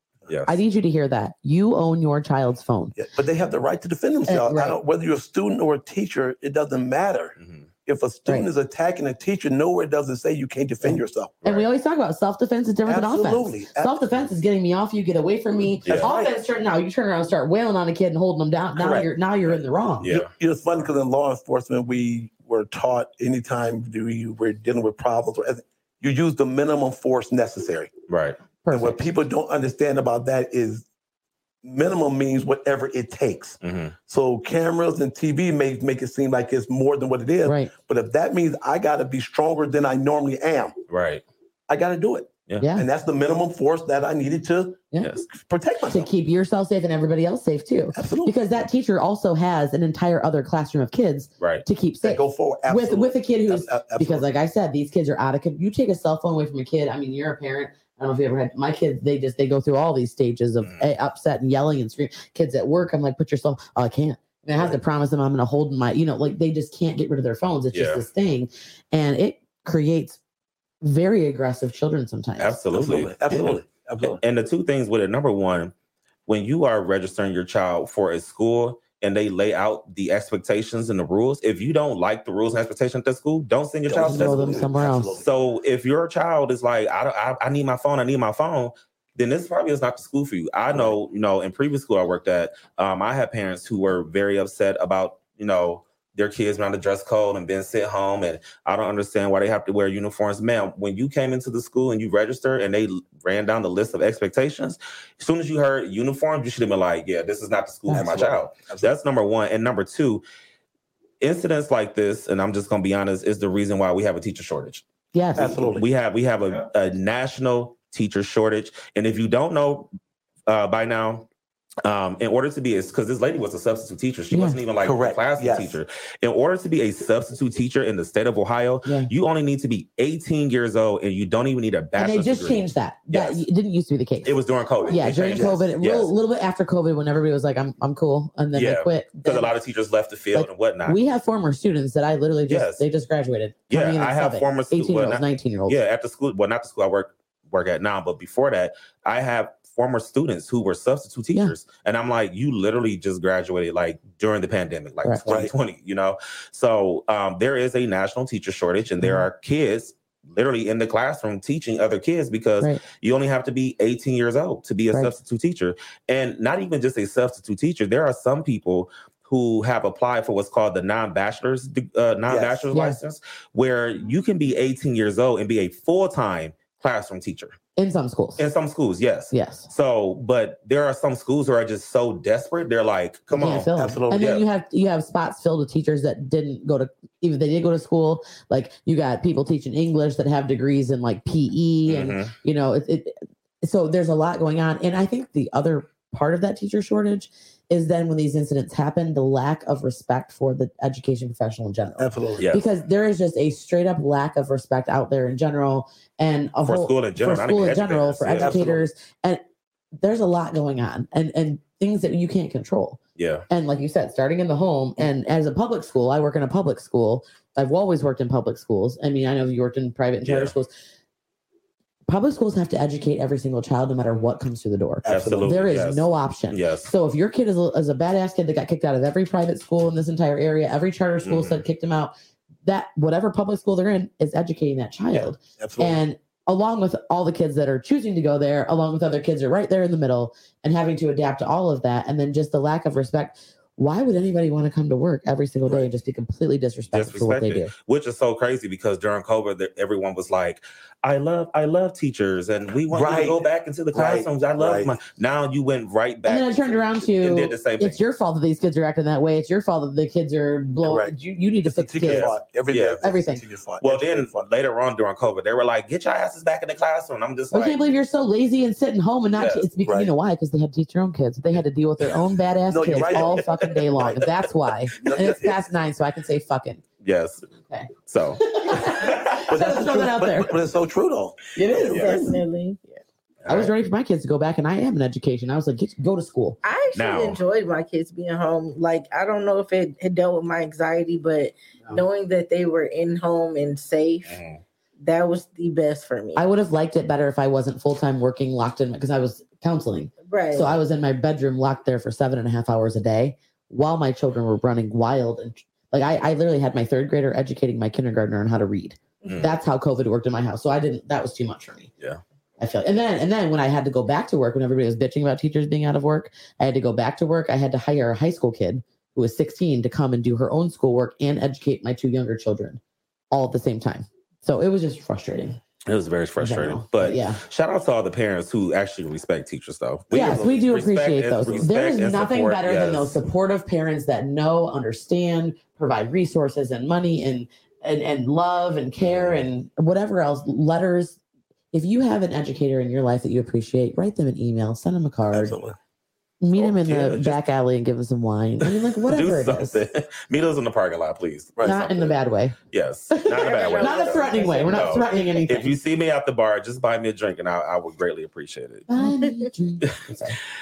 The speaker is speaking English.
yes. i need you to hear that you own your child's phone Yeah, But they have the right to defend themselves. right. I don't, whether you're a student or a teacher, it doesn't matter. Mhm. If a student Right. is attacking a teacher, nowhere does it say you can't defend yourself. And we always talk about self defense is different than Absolutely. offense. Self defense is getting me off you, get away from me. Yeah. Offense, turn now you turn around and start wailing on a kid and holding them down. Now Correct. you're now you're in the wrong. Yeah. You know, it's funny because in law enforcement, we were taught anytime we were dealing with problems, or you use the minimum force necessary. Right. And what people don't understand about that is minimum means whatever it takes. hmm So cameras and TV may make it seem like it's more than what it is. Right. But if that means I got to be stronger than I normally am, Right. I got to do it. Yeah. And that's the minimum force that I needed to Yeah. Yes. protect To keep yourself safe and everybody else safe too. Absolutely. Because that teacher also has an entire other classroom of kids Right. to keep That safe. go forward. With Absolutely. with a kid who's Ab- ab- because like I said, these kids are out of con- you take a cell phone away from a kid. I mean, you're a parent. I don't know if you ever had my kids, they just they go through all these stages of Mm. eh, upset and yelling and screaming. Kids at work, I'm like, put yourself, oh, I can't. I, mean, I have to promise them I'm gonna hold my, you know, like they just can't get rid of their phones. It's Yeah. just this thing. And it creates very aggressive children sometimes. Absolutely. absolutely. Absolutely. Absolutely. And the two things with it, number one, when you are registering your child for a school and they lay out the expectations and the rules, if you don't like the rules and expectations at the school, don't send your Don't child to school. them somewhere else. So if your child is like, I, don't, I, I need my phone, I need my phone, then this probably is not the school for you. I know, you know, in previous school I worked at, um, I had parents who were very upset about, you know, their kids not the dress code and being sent home, and I don't understand why they have to wear uniforms. Ma'am, when you came into the school and you registered and they ran down the list of expectations, as soon as you heard uniforms, you should have been like, "Yeah, this is not the school for my child." Absolutely. That's number one. And number two, incidents like this, and I'm just gonna be honest, is the reason why we have a teacher shortage. Yes. Absolutely. We have we have a, a national teacher shortage, and if you don't know uh, by now, um, in order to be because this lady was a substitute teacher, she Yeah. wasn't even like Correct. a classroom Yes. teacher. In order to be a substitute teacher in the state of Ohio, Yeah. you only need to be 18 years old, and you don't even need a bachelor's. And they just degree. changed that. That Yes. it didn't used to be the case. It was during COVID. yeah, They during. COVID, a Yes. little, little bit after COVID, when everybody was like, "I'm I'm cool," and then they Yeah, quit. because a lot of teachers left the field Like, and whatnot. we have former students that I literally just they just graduated. Yeah, I have seven, former stu- 18 year well, olds, not- 19 year olds. Yeah, at the school, well, not the school I work work at now, but before that, I have former students who were substitute Yeah. teachers, and I'm like, you literally just graduated like during the pandemic, like Right. 2020, you know. So um, there is a national teacher shortage, and there Mhm. are kids literally in the classroom teaching other kids because Right. you only have to be 18 years old to be a Right. substitute teacher, and not even just a substitute teacher. There are some people who have applied for what's called the non-bachelor's de- uh, non-bachelor's Yeah. license, where you can be 18 years old and be a full-time classroom teacher in some schools. in some schools. Yes. yes. So, but there are some schools who are just so desperate. They're like, "Come on, can't fill 'em. Absolutely. And then Yeah. you have you have spots filled with teachers that didn't go to even they did go to school. Like you got people teaching English that have degrees in like PE and Mhm. you know it, it so there's a lot going on and i think the other part of that teacher shortage is then when these incidents happen the lack of respect for the education professional in general Absolutely. Yes. because there is just a straight up lack of respect out there in general and a for whole, school in general, for school in general educators. for yeah. educators and there's a lot going on and and things that you can't control yeah, and like you said starting in the home and as a public school i work in a public school i've always worked in public schools i mean i know you worked in private and charter Yeah. schools public schools have to educate every single child no matter what comes through the door absolutely. there is yes. no option Yes. so if your kid is a, is a badass kid that got kicked out of every private school in this entire area every charter school Mhm. said kicked him out that whatever public school they're in is educating that child Absolutely. and along with all the kids that are choosing to go there along with other kids are right there in the middle and having to adapt to all of that and then just the lack of respect why would anybody want to come to work every single day and just be completely disrespectful for what they do which is so crazy because during COVID, everyone was like, "I love, I love teachers, and we want you Right. to go back into the Right. classrooms. I love Right. my." Now you went right back, and then i turned around to you and did the same thing. it's your fault that these kids are acting that way it's your fault that the kids are blowing Correct. you, you need to It's fix the kids fault. Every Yeah. day. Everything. Well, then teacher's later on during COVID, they were like, "Get your asses back in the classroom." I'm just I like, can't believe you're so lazy and sitting home and not. Yes, it's because you know why? Because they had to teach their own kids. They had to deal with their own badass No, kids right. all fucking day long. That's why. And it's past nine, so I can say fucking. "Yes." Okay. So, But that's Just the that out there. But, it's so true though. It is. Definitely. I was ready for my kids to go back, and I am in education. I was like, get, go to school. I actually Now- enjoyed my kids being home. Like I don't know if it had dealt with my anxiety, but No. knowing that they were in home and safe, Mhm. that was the best for me. I would have liked it better if I wasn't full time working, locked in, because I was counseling. right. So I was in my bedroom, locked there for seven and a half hours a day, while my children were running wild and Like I, I literally had my third grader educating my kindergartner on how to read. Mm. That's how COVID worked in my house. So I didn't. That was too much for me. Yeah. I feel. And then and then when I had to go back to work, when everybody was bitching about teachers being out of work, I had to go back to work. I had to hire a high school kid who was 16 to come and do her own schoolwork and educate my two younger children all at the same time. So it was just frustrating. It was very frustrating. But yeah. shout out to all the parents who actually respect teachers, though. yes, we do appreciate those. There is nothing support, better than those supportive parents that know, understand, provide resources and money and and, and love and care and whatever else. Letters. If you have an educator in your life that you appreciate, write them an email, send them a card, Absolutely. Meet them in Yeah, the just- back alley and give him some wine. I mean, like whatever it is. Meet us in the parking lot, please. Right. Not in the bad way. Yes, not in a bad way. Not a threatening way. We're not No. threatening anything. If you see me at the bar, just buy me a drink, and I, I would greatly appreciate it. Buy me a drink.